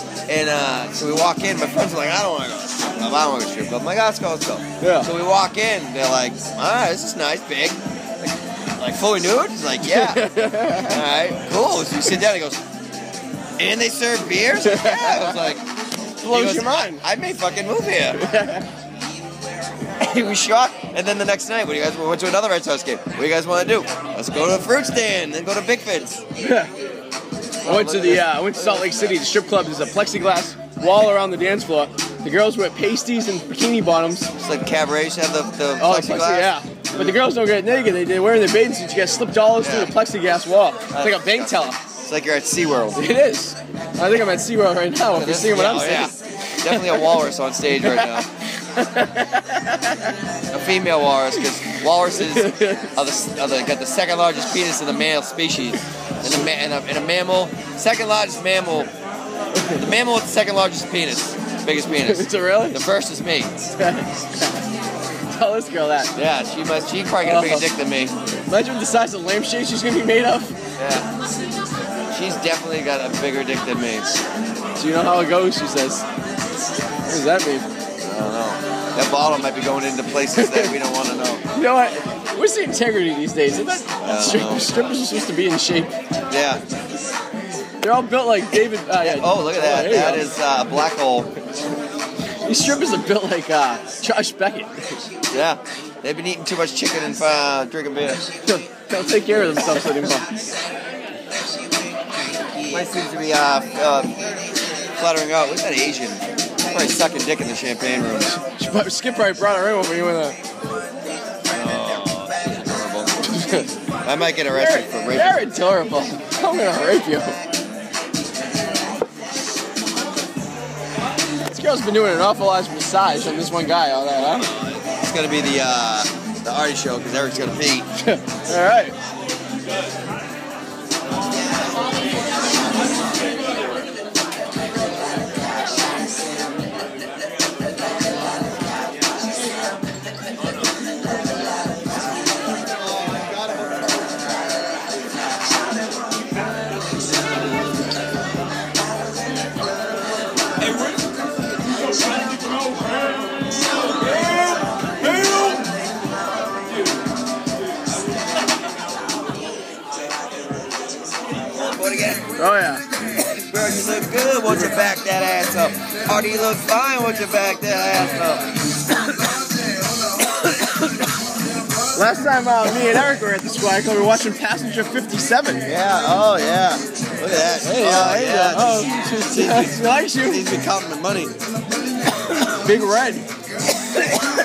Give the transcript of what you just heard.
And uh, so we walk in. My friends are like, I don't want to go to the strip club. I don't want to go to the strip club. I'm like, "Ah, let's go, let's go. Yeah. So we walk in. They're like, all right, this is nice, big. Like, like fully nude? He's like, yeah. all right, cool. So you sit down. He goes, and they serve beers? Like, yeah. I was like, he Blows goes, your mind. I, I may fucking move here. he was shocked. And then the next night, what do you guys? We went to another Red Sox game. What do you guys want to do? Let's go to the fruit stand, then go to Big Fence. I went to the uh, I went to Salt Lake City. The strip club is a plexiglass wall around the dance floor. The girls wear pasties and bikini bottoms. It's like cabarets have the the Oh, plexiglass. plexi- yeah. But the girls don't get naked. They, they're wearing their bathing suits. You get slipped dollars Yeah. through the plexiglass wall. It's like a bank teller. It's like you're at SeaWorld. It is. I think I'm at SeaWorld right now. If you're seeing what I'm Oh, seeing. yeah. Definitely a walrus on stage right now. a female walrus, because walruses are the, are the got the second largest penis in the male species, and a, ma- and a, and a mammal, second largest mammal, the mammal with the second largest penis, biggest Is penis. it really? The first is me. Tell this girl that. Yeah, she must. She probably got a bigger dick than me. Imagine the size of lampshade she's gonna be made of. Yeah. She's definitely got a bigger dick than me. Do you know how it goes? She says. What does that mean? That bottle might be going into places that we don't want to know. You know what? What's the integrity these days? It's stri- know. strippers are supposed to be in shape. Yeah. They're all built like David. Uh, yeah. Oh, look at that. there you That go. is uh, a black hole. These strippers are built like uh, Josh Beckett. Yeah. They've been eating too much chicken and uh, drinking beer. They'll take care of themselves anymore. Mine seems to be uh, uh, fluttering out. Look at that Asian. Probably sucking dick in the champagne room. She probably- Skip probably brought her in when we went. Uh, Oh, Adorable. I might get arrested for they're, raping. they're adorable. I'm gonna rape you. This girl's been doing an awful lot of massage on this one guy all that, huh? It's gonna be the uh, the Artie show because Eric's gonna pee. All right. Oh yeah. Bro, you look good. Won't you back that ass up? Artie, you look fine. Won't you back that ass up? Last time uh, me and Eric were at the squad club, we were watching Passenger 57. Yeah, oh yeah. Look at that. Hey, oh, uh, hey, yeah. uh, oh, He's- she likes you. He's been counting the money. Big red.